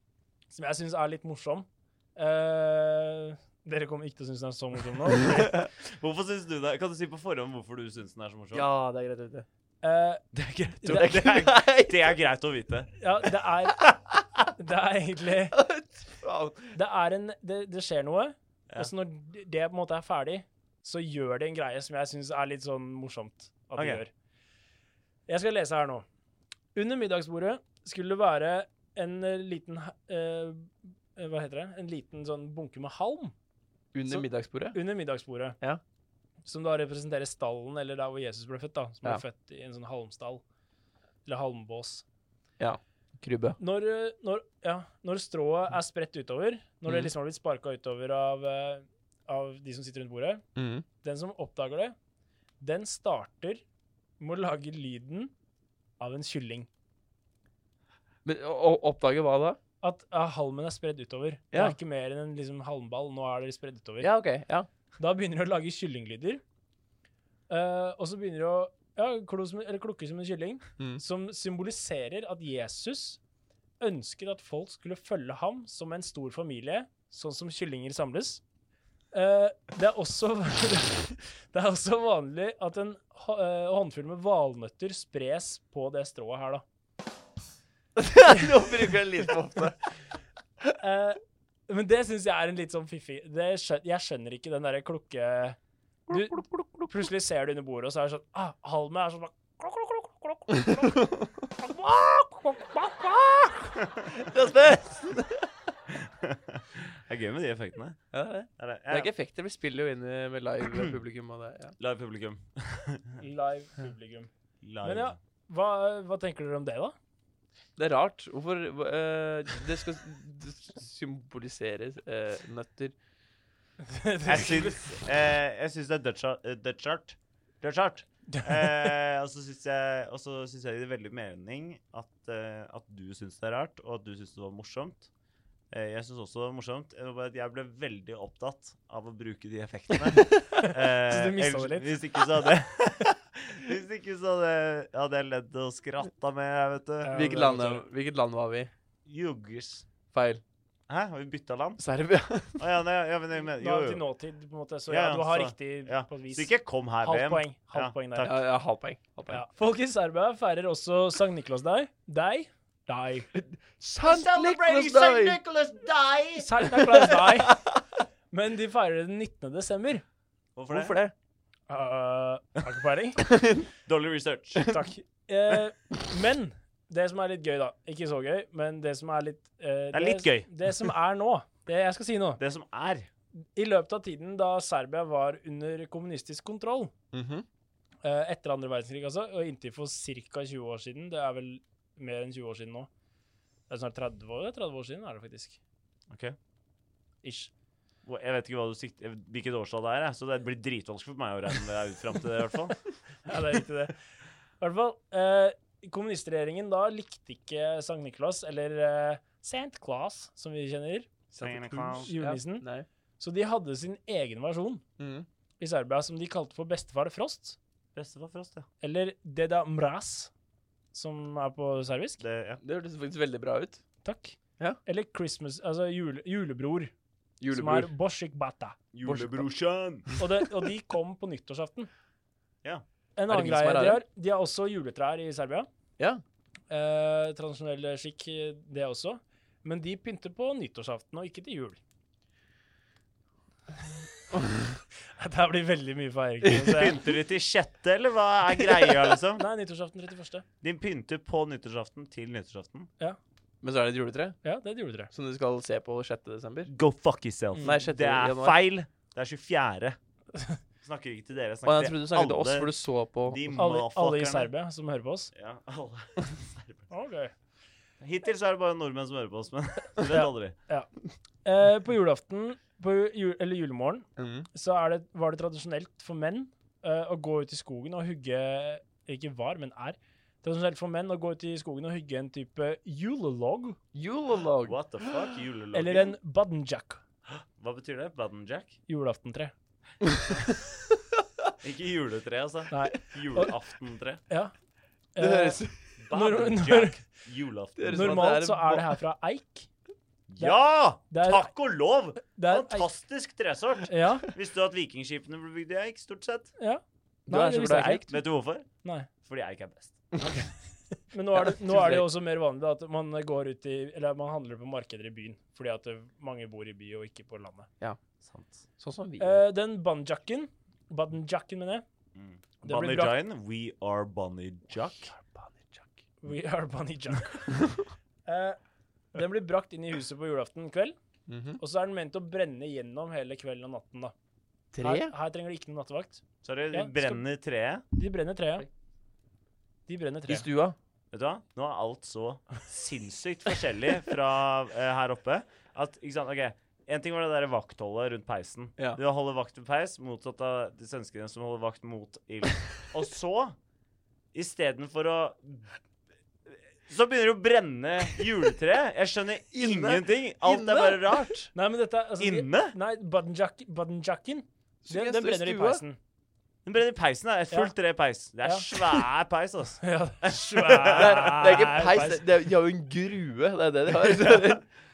Som jeg syns er litt morsom. Eh, dere kommer ikke til å synes den er så morsom nå. Hvorfor synes du det? Kan du si på forhånd hvorfor du syns den er så morsom? Ja, det er greit å vite. Eh, Det er greit å, det Det er, Nei! det er greit å vite. ja, det er Det er egentlig faen. Det er en Det, det skjer noe, Ja. og så når det på en måte er ferdig, så gjør de en greie som jeg syns er litt sånn morsomt at de Ok. gjør. Jeg skal lese her nå. Under middagsbordet skulle det være en eh, liten eh, Hva heter det? En liten sånn bunke med halm Under Så- middagsbordet? under middagsbordet. Ja. Som da representerer stallen, eller der hvor Jesus ble født. da, Som Ja. ble født i en sånn halmstall. Eller halmbås. Krybbe. Når, eh, når, ja, når strået er spredt utover, når det Mhm. liksom har blitt sparka utover av, eh, av de som sitter rundt bordet, Mhm. den som oppdager det, den starter med å lage lyden av en kylling. Men å, å oppdage hva da? At ah, halmen er spredd utover. Det Ja. er ikke mer enn en liksom, halmball. Nå er det spredd utover. Ja, OK. Ja. Da begynner de å lage kyllinglyder. Eh, og så begynner de å ja, klo som, eller klukke som en kylling, Mhm. som symboliserer at Jesus ønsket at folk skulle følge ham som en stor familie, sånn som kyllinger samles. Eh, det, er også, det er også vanlig at en hå- eh, håndfull med valnøtter spres på det strået her, da. Nå bruker jeg litt for ofte. Eh, men det syns jeg er en litt sånn fiffig det skjøn, Jeg skjønner ikke den derre klukke... Du, plutselig ser du under bordet, og så er det sånn ah, Halmen er sånn klok, klok, klok, klok, klok, klok, klok. Det er gøy med de effektene. Ja, det, er det. Det er, det. det er Ja, ikke effekter. Vi spiller jo inn i- med live publikum. Og det, ja. Live publikum. Live publikum. Live. Men ja, hva, hva tenker dere om det, da? det er rart. Hvorfor eh, Det skal det symboliseres eh, nøtter. Jeg syns, eh, jeg syns det er dutch art. eh, Dutch art. Dutch art. Eh, og så syns jeg, og så syns jeg det gir veldig mening at, eh, at du syns det er rart, og at du syns det var morsomt. Eh, jeg syns også det var morsomt. Jeg må bare at Jeg ble veldig opptatt av å bruke de effektene. Så Eh, du mistet det ellers- litt? Hvis ikke så hadde Hvis ikke så hadde hadde jeg ledd og skratta med, Ja. vet Hvilket det er land, er- hvilket land var vi i? du. Juggers. Feil. Hæ, har vi bytta land? Serbia. Å ja, nei, ja, men jeg mener Nå jo, er det til jo. nåtid, på en måte, så Ja, ja, ja, du har så- riktig Ja. på et vis. Så ikke kom her, Halvt VM. poeng. Halvt Ja, poeng takk. der. Ja, ja, halvt poeng. Halvt poeng. Ja. Folk i Serbia feirer også Sankt Niklas deg. Deg. Deg. Sant Nicholas Day! Sankt Niklas deg. Men de feirer den 19. desember. Hvorfor det? Hvorfor det? Uh, har ikke peiling. Dårlig research. Takk. Eh, men det som er litt gøy, da Ikke så gøy, men det som er litt eh, Det er litt gøy. Det som er nå, det jeg skal si nå Det som er I løpet av tiden da Serbia var under kommunistisk kontroll, Mhm. eh, etter andre verdenskrig altså, og inntil for ca. 20 år siden Det er vel mer enn 20 år siden nå. Det er snart 30 år, det er 30 år siden, er det faktisk. Ok. Ish. Hvor- Jeg vet ikke hva du sikter, hvilket årstall det er, jeg, så det blir dritvanskelig for meg å regne det ut fram til det. i hvert fall. Ja, det er riktig, det. I hvert fall, eh, kommunistregjeringen da likte ikke Sankt Niklas, eller eh, Saint Claus, som vi kjenner, Santa Santa Claus. Cruz. julenissen. Ja. Nei. Så de hadde sin egen versjon Mhm. i Serbia som de kalte for Bestefar Frost, Bestefar Frost, ja. eller Deda Mraz, som er på serbisk. Det, ja. Det hørtes faktisk veldig bra ut. Takk. Ja. Eller Christmas, altså jule, julebror, Julebror. som er Boshik Bata. Julebrorsan! Og, det, og de kom på nyttårsaften. Ja. En Er det annen vi som greie er de rare? har, de har også juletrær i Serbia. Ja. Eh, tradisjonell skikk, det også. Men de pynter på nyttårsaften, og ikke til jul. Dette blir veldig mye feiring. så jeg- Pynter de til sjette, eller hva er greia, liksom? Nei, nyttårsaften 31. De pynter på nyttårsaften til nyttårsaften. Men så er det et juletre Ja, det er et juletre. som du skal se på 6. desember. Go fuck yourself. Nei, 6. Det er januar. feil. Det er 24. Snakker ikke til dere, jeg Å, jeg snakker trodde til du snakket til oss, for alle du så på de Alle, alle i motherfuckerne. Serbia som hører på oss. Ja, alle. Okay. Hittil så er det bare nordmenn som hører på oss, men du vet Ja. aldri. Eh, på julaften, på ju, eller julemorgen, Mhm. så er det, var det tradisjonelt for menn eh, å gå ut i skogen og hugge Ikke var, men er. Tradisjonelt for menn å gå ut i skogen og hugge en type julelog Julelog. What the fuck? Juleloggen? eller en buddenjack. Hva betyr det? Baden Jack? Julaftentre. Ikke juletre, altså. Nei. Julaftentre. Ja. Det Eh, høres Når- Baden når- Jack. Julaften. høres- normalt det er- så er sånn- det her fra eik. Ja! Det er- Takk og lov! Det er eik. Fantastisk tresort. Ja. Visste du at vikingskipene ble bygd i eik, stort sett? Du Nei, er det så visste glad i jeg eik. Vet du hvorfor? Nei. Fordi eik er best. Men nå er, det, Ja, nå er det jo tusen også mer vanlig at man går ut i Eller man handler på markeder i byen, fordi at eh, mange bor i by og ikke på landet. Sånn som vi. Eh, den bandjakken Buttonjacken, mener jeg. Mm. blir Bunny bra. Jine, we are Bunny Jack. We are Bunnyjack. uh, den blir brakt inn i huset på julaften kveld, Mhm. og så er den ment å brenne gjennom hele kvelden og natten. da. Her, Tre? her trenger du ikke noen nattevakt. Så er det, de Ja, skal- brenner treet. De brenner treet. De brenner I treet. stua? Vet du hva? Nå er alt så sinnssykt forskjellig fra eh, her oppe at ikke sant, OK. En ting var det der vaktholdet rundt peisen. Ja. Det å holde vakt ved peis, motsatt av de svenskene som holder vakt mot ild. Og så, istedenfor å Så begynner det å brenne juletreet. Jeg skjønner ingenting. Alt Inne? er bare rart. Nei, men dette er- altså, de, Inne? Nei, Buttonjack- Buttonjacken, jeg den, står i den brenner i stua? peisen. Den brenner i peisen. Det er et fullt tre i peis. Det er Ja. svær peis, altså. Ja, svær Det er, det er ikke Ah, peis, det- det er, de har jo en grue. Det er det de har.